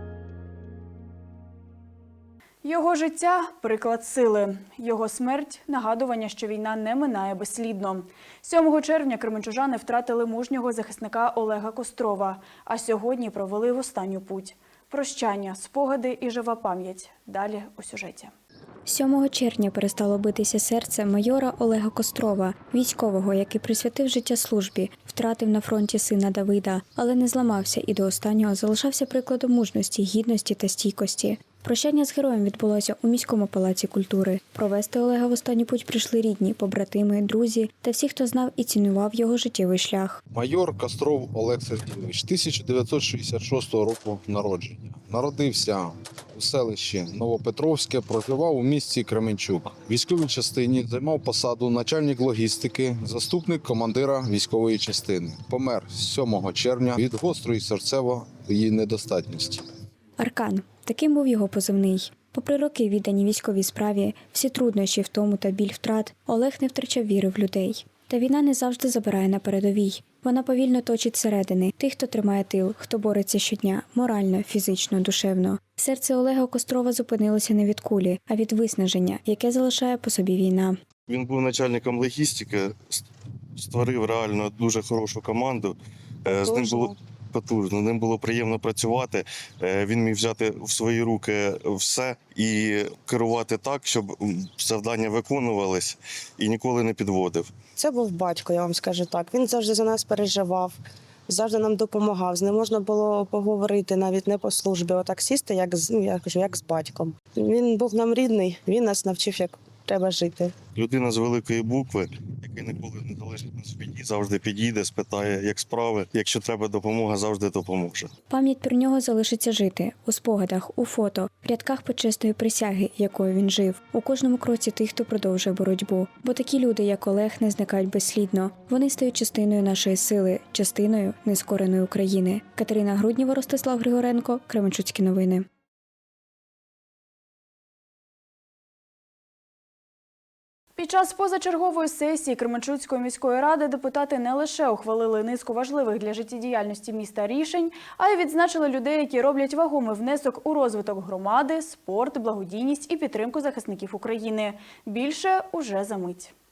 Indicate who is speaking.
Speaker 1: Його життя приклад сили. Його смерть нагадування, що війна не минає безслідно. 7 червня кременчужани втратили мужнього захисника Олега Кострова. А сьогодні провели в останню путь. Прощання, спогади і жива пам'ять. Далі у сюжеті.
Speaker 2: 7 червня перестало битися серце майора Олега Кострова, військового, який присвятив життя службі, втратив на фронті сина Давида, але не зламався і до останнього залишався прикладом мужності, гідності та стійкості. Прощання з героєм відбулося у міському палаці культури. Провести Олега в останню путь прийшли рідні, побратими, друзі та всі, хто знав і цінував його життєвий шлях.
Speaker 3: Майор Костров Олег Сергійович, 1966 року народження. Народився у селищі Новопетровське, проживав у місті Кременчук. Військовій частині займав посаду начальник логістики, заступник командира військової частини. Помер 7 червня від гострої серцевої недостатності.
Speaker 2: Аркан таким був його позивний. Попри роки віддані військовій справі, всі труднощі, втому та біль втрат, Олег не втрачав віри в людей. Та війна не завжди забирає на передовій. Вона повільно точить середини тих, хто тримає тил, хто бореться щодня, морально, фізично, душевно. Серце Олега Кострова зупинилося не від кулі, а від виснаження, яке залишає по собі війна.
Speaker 4: Він був начальником логістики, створив реально дуже хорошу команду. Е, З ним було потужно, ним було приємно працювати. Е, Він міг взяти в свої руки все і керувати так, щоб завдання виконувались і ніколи не підводив.
Speaker 5: Це був батько, я вам скажу так. Він завжди за нас переживав, завжди нам допомагав. З ним можна було поговорити навіть не по службі, отак сісти, як з ну, я як з батьком. Він був нам рідний, він нас навчив, як треба жити.
Speaker 4: Людина з великої букви, який ніколи не залишить на світі, завжди підійде, спитає, як справи. Якщо треба допомога, завжди допоможе.
Speaker 2: Пам'ять про нього залишиться жити у спогадах, у фото, в рядках почесної присяги, якою він жив, у кожному кроці тих, хто продовжує боротьбу. Бо такі люди, як Олег, не зникають безслідно. Вони стають частиною нашої сили, частиною нескореної України. Катерина Грудніва, Ростислав Григоренко, Кременчуцькі новини.
Speaker 1: Під час позачергової сесії Кременчуцької міської ради депутати не лише ухвалили низку важливих для життєдіяльності міста рішень, а й відзначили людей, які роблять вагомий внесок у розвиток громади, спорт, благодійність і підтримку захисників України. Більше уже за мить.